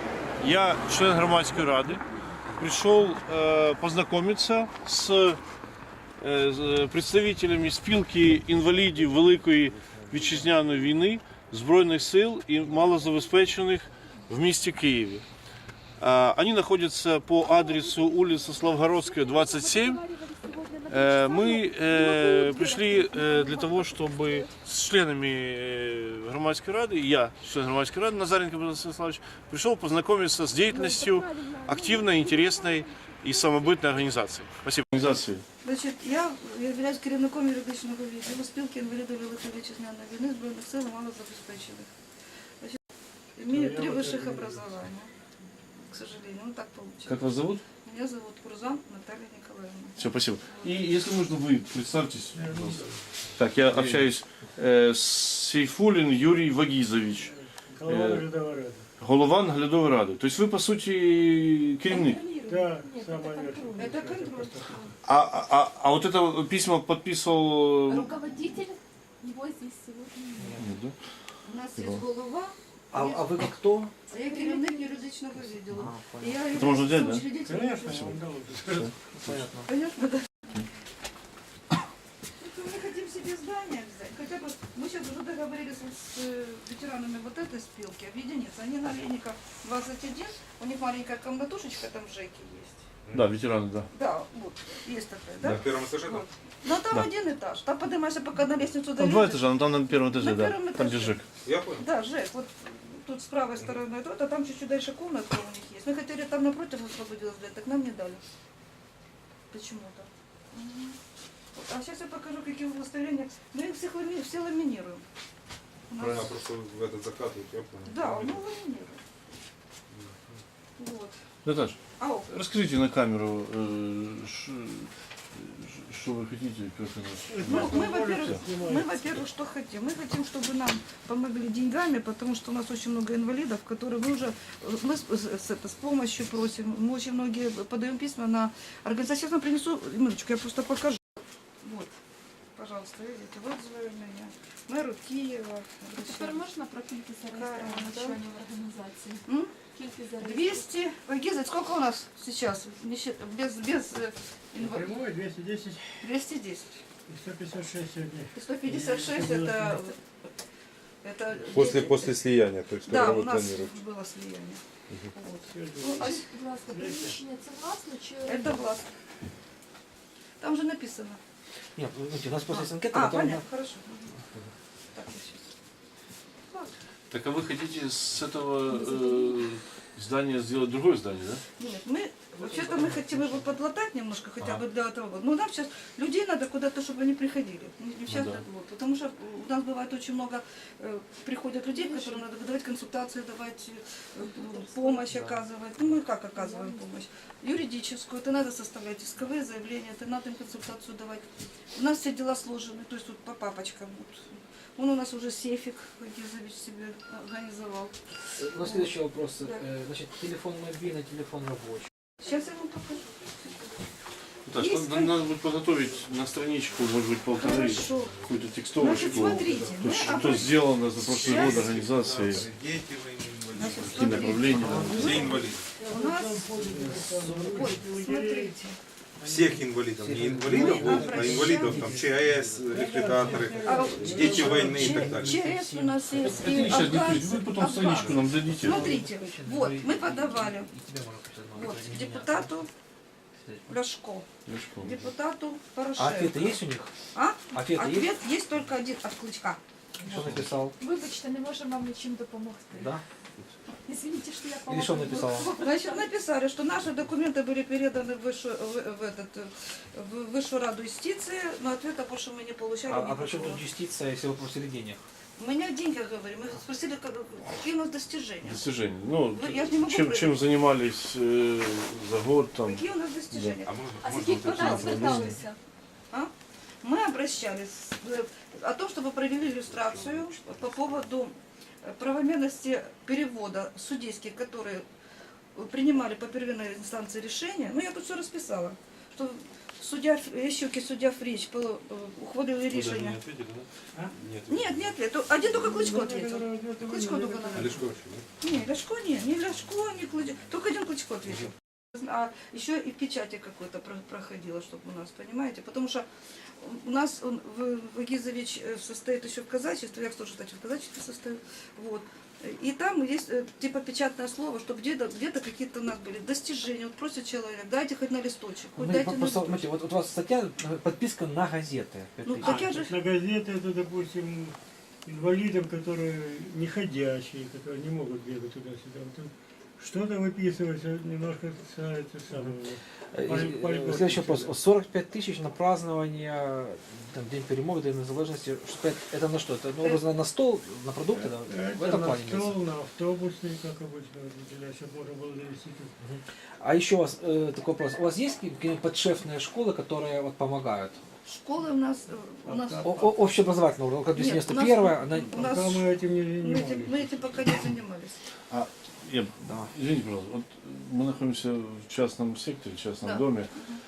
Я, член громадської ради, прийшов е, познайомитися з представителями спілки інвалідів Великої вітчизняної війни Збройних сил і малозабезпечених в місті Києві. Они знаходяться по адресу улица Славгородская, 27. Э, мы э, пришли э, для того, чтобы с членами громадской рады, я, член громадской рады Назаренко Владиславович, пришел познакомиться с деятельностью ну, активной, интересной и самобытной организации. Спасибо. Организации. Значит, я являюсь керівником юридичного відділу спілки інвалідів Великої Вітчизняної війни Збройних сил малозабезпечених. Значит, имею ну, три высших образования, к сожалению, ну так получилось. Как вас зовут? Меня зовут Курзан Наталья все, спасибо. И если можно, вы представьтесь. пожалуйста. Так, я общаюсь э, с Сейфулин Юрий Вагизович, Голова Э, наглядова рада. голова наглядової ради. Тобто ви, по сути керівник. Да, самое. Это контроль. А, а, а- а от письмо підписував... Э, Руководитель его здесь сегодня нет. Нет, да? У нас есть голова, а, а ви кто? А я керівник юридичного видела. І а, я юридичний можно взять, да? учредитель. Понятно. Понятно, да. Ну, Мы хотим себе здание взять. Хотя бы мы сейчас уже договорились с э, ветеранами вот этой спилки объединиться. Они на Леника 21, у них маленькая комнатушечка, там Жеки есть. Да, ветераны, да. Да, вот, есть такая, да? На первом этаже? Вот. Но там Да. один этаж. Там поднимаешься пока на лестницу Там два дойдешь. этажа, но там на первом этаже, На да. первом Там этаже. держик. Я понял. Да, Жек, вот тут с правой стороны это, а там чуть-чуть дальше комнатка у них есть. Мы хотели там напротив освободилось взять, так нам не дали. Почему-то. А сейчас я покажу, какие удостоверения. Мы их всех лами- все ламинируем. У нас- Правильно, просто в этот закатывают, я понял. Да, мы ламинируем. Вот. Наташ, Ау. Расскажите на камеру, э, что вы хотите, как. Ну, мы, во-первых, мы, во-первых, что хотим? Мы хотим, чтобы нам помогли деньгами, потому что у нас очень много инвалидов, которые мы уже э, мы с, с, это, с помощью просим. Мы очень многие подаем письма на организацию. Сейчас вам принесу, минуточку, я просто покажу. Вот, пожалуйста, видите, вот звернення. Меру Києва. Тепер можна про кількість арештованих да? в організації? М? 200. Ой, Гиза, сколько у нас сейчас? Не Без, без э, инва- 210 210. и 156 сегодня. И 156 это... это После, после слияния, то есть, Да, у нас было слияние. Вот. Ну, а скажіть, будь ласка, Это глаз. Там же написано. Нет, у нас после есть анкета, А, которая а, понятно, хорошо. Так, я. Так а вы хотите с этого э, здания сделать другое здание, да? Нет, мы вообще-то мы хотим его подлатать немножко, хотя бы для этого. года. Но нам сейчас людей надо куда-то, чтобы они приходили. Не- не сейчас Ну да. вот, потому что у нас бывает очень много э, приходят людей, которым надо давать консультации, давать э, помощь оказывать. Ну мы как оказываем помощь? Юридическую, это надо составлять исковые заявления, это надо им консультацию давать. У нас все дела сложены, то есть вот по папочкам. Вот. Он у нас уже сейфик Гизович себе организовал. У нас следующий вопрос. Да. Э, Значит, телефон мобильный, телефон рабочий. Сейчас я вам покажу. Наташ, Есть надо, надо будет подготовить на страничку, может быть, полторы, какую-то текстовочку. Значит, смотрите, То мы есть, что обращ- сделано за прошлый Сейчас. год организацией, Значит, какие направления. да. У нас, ой, смотрите, Всех инвалидов. Не инвалидов, а инвалидов там ЧАЭС, ликвидаторы, а, дети войны и так далее. ЧС у нас есть, Это и не сейчас не афганцы, вы потом страничку нам дадите. Смотрите, вот, мы подавали вот, депутату Ляшко, депутату А ответы Порошенко. есть у них? А? Ответы есть? Ответ есть только один от Клычка. Что написал? вибачте, не можемо вам нічим допомогти. Да? Извините, що я Или что помогла. написал? Значит, написали, что наши документы были переданы в высшую, в, в этот, в высшую раду юстиции, но ответа больше мы не получали. А, а при чем тут юстиция, если вы просили денег? У меня деньги, говорим, мы спросили, как- какие у нас достижения. Достижения. Ну, Ну, я не могу чем, чем занимались э, за год там. Какие у нас достижения? А можно, А з можно яких уточнить? питань зверталися? Мы обращались э, о том, чтобы провели иллюстрацию по поводу правомерности перевода судейских, которые принимали по первинной инстанции решения. Ну, я тут все расписала, что суддя Ищуки, суддя Фріч пол- е, ухвалили рішення. ответили, А? Нет. Нет, нет, нет. Один только Кличко ответил. Кличко только на Лешко вообще, да? Не, Ляшко не, не Ляшко, не Кличко. Только один Кличко ответил. А еще и в печати какой-то про- проходило, чтобы у нас, понимаете? Потому что у нас он, Вагизович э, состоит еще в казачестве, я тоже, кстати, в казачестве состою. Вот. И там есть э, типа печатное слово, чтобы где-то где какие-то у нас были достижения. Вот просит человек, дайте хоть на листочек, хоть Ну, дайте на просто, листочек. смотрите, вот, вот у вас статья, э, подписка на газеты. Ну, Пять так я же- На газеты это, допустим, инвалидам, которые не ходящие, которые не могут бегать туда-сюда. Вот Что-то выписывается, немножко становится самым. Э, э, Следующий вопрос. сюда. 45 тысяч на празднование там, День перемоги, День незалежности. Что это- Это на что? Это ну, образно на стол, на продукты? да? В Это этом на плане стол, имеется? на автобусный, как обычно, водителя, чтобы можно было довести. А еще у вас э, такой вопрос. У вас есть какие-нибудь подшефные школы, которые вот помогают? Школы у нас, у нас, О- о- Общеобразовательного Нет, 291 у нас- она... у нас- мы этим не мы этим, мы занимались. этим пока не занимались. А, я, Да. извините, пожалуйста, вот мы находимся в частном секторе, в частном Да. доме.